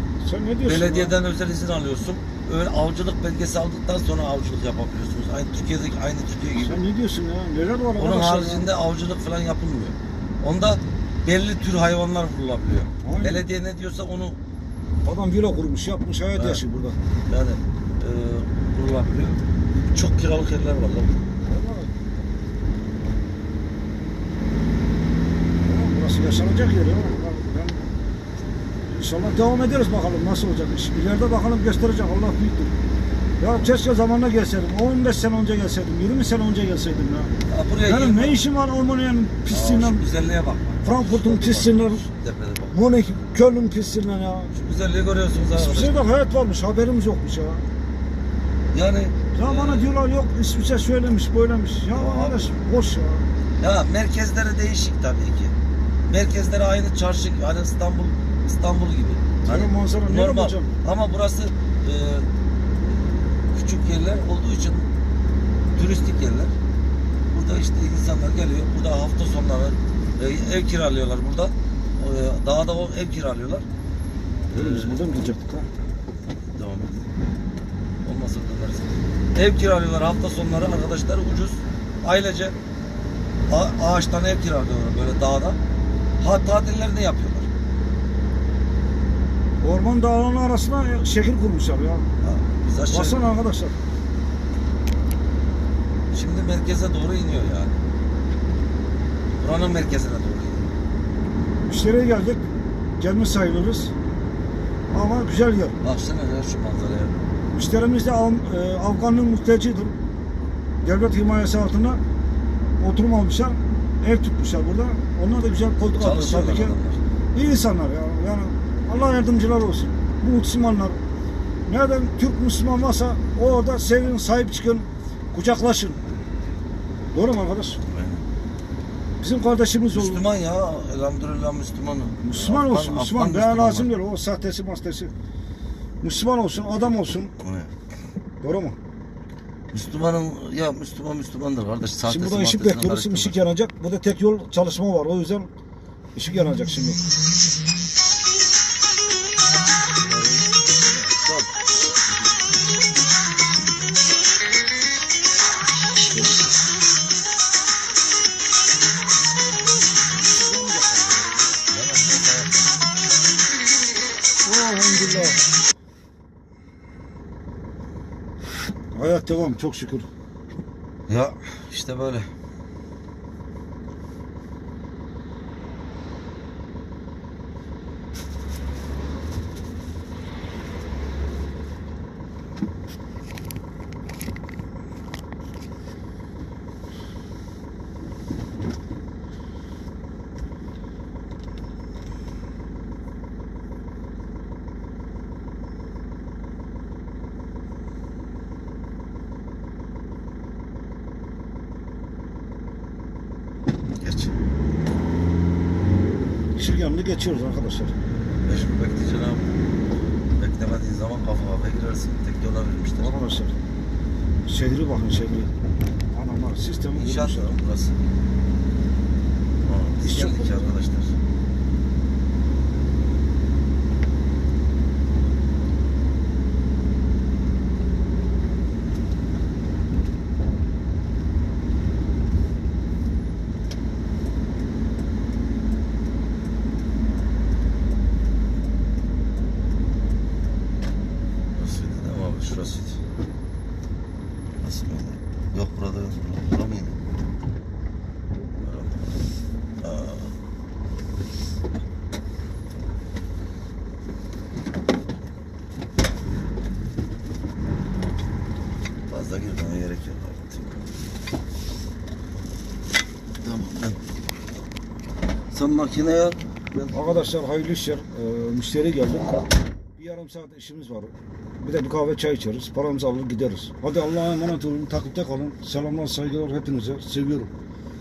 Sen ne diyorsun? Belediyeden özel izin alıyorsun. Öyle avcılık belgesi aldıktan sonra avcılık yapabiliyorsunuz. Aynı Türkiye'deki aynı Türkiye gibi. Sen ne diyorsun ya? Neler var Onun arkadaşlar ya? haricinde avcılık falan yapılmıyor. Onda belli tür hayvanlar vurulabiliyor. Aynen. Belediye ne diyorsa onu Adam villa kurmuş, yapmış, hayat Evet. yaşıyor burada. yani e, vurulabiliyor. Çok kiralık yerler var. Vallahi. Ya Burası yaşanacak yer ya. İnşallah devam ederiz bakalım nasıl olacak iş. İleride bakalım gösterecek Allah büyüktür. Ya keşke zamanla gelseydim. 15 sene önce gelseydim. 20 sene önce gelseydim ya. Ya buraya Benim ne işim var Almanya'nın Aa, pisliğinden, Şu güzelliğe bak. Frankfurt'un pisliğinden. Münih, Köln'ün pisliğinden ya. Şu güzelliği görüyorsunuz Hiçbir arkadaşlar. şeyde hayat varmış, haberimiz yokmuş ya. Yani Ya bana e, diyorlar yok İsviçre söylemiş, böylemiş. Ya Abi. arkadaş boş ya. Ya merkezleri değişik tabii ki. Merkezleri aynı çarşı gibi, aynı İstanbul İstanbul gibi. Senin manzara ne normal. yapacağım? Ama burası e, küçük yerler olduğu için turistik yerler. Burada işte insanlar geliyor. Burada hafta sonları e, ev kiralıyorlar burada. E, dağda o ev kiralıyorlar. Oğlum biz buradan gidecektik ha. Devam et. Olmazsa dönersin. Ev kiralıyorlar hafta sonları arkadaşlar ucuz. Ailece a- ağaçtan ev kiralıyorlar böyle dağda. Ha tatillerini yapıyorlar. Orman dağlarının arasına şehir kurmuşlar ya. Ha, biz aşağı, Baksana arkadaşlar. şimdi merkeze doğru iniyor yani. Buranın merkezine doğru iniyor. Müşteriye geldik. Gelmiş sayılırız. Ama güzel yer. Baksana ya şu manzaraya. Müşterimiz de Af- e, Afganlı mültecidir. Devlet himayesi altında oturum almışlar. Ev tutmuşlar burada. Onlar da güzel koltuk Çalışıyorlar tabii ki. adamlar. İyi insanlar ya. Yani Allah yardımcılar olsun. Bu Müslümanlar. Nereden Türk Müslüman varsa orada sevin, sahip çıkın, kucaklaşın. Doğru mu arkadaş? Bizim kardeşimiz olur. Müslüman ya elhamdülillah Müslüman. Müslüman Afgan- olsun, Müslüman. Afgan Veya Müslümanlar. lazım değil o sahtesi mastesi. Müslüman olsun, adam olsun. Evet. Doğru mu? Müslümanın ya Müslüman Müslümandır kardeş. şimdi Sahtesi, burada ışık bekliyoruz. Şimdi ışık yanacak. Burada tek yol çalışma var. O yüzden ışık yanacak şimdi. Çok şükür. Ya işte böyle. Geçiyoruz arkadaşlar. Mecbur bekleyeceksin abi. Beklemediğin zaman kafa kafaya girersin. Tek yola vermişler. Arkadaşlar şehri bakın şehri. Anamlar sistemi İnşaat kurmuşlar. burası? Ha, Biz geldik arkadaşlar. Burasıydı değil mi abi? Şurasıydı. Nasıl mıydı? Yok burada yok. Bura mıydı? Bura. Aa. Fazla girmeye gerek yok. Tamam ben. Sen makineye Arkadaşlar hayırlı işler. Ee, müşteri geldi. Bir yarım saat işimiz var. Bir de bir kahve çay içeriz. Paramızı alır gideriz. Hadi Allah'a emanet olun. Takipte kalın. Selamlar saygılar hepinize. Seviyorum.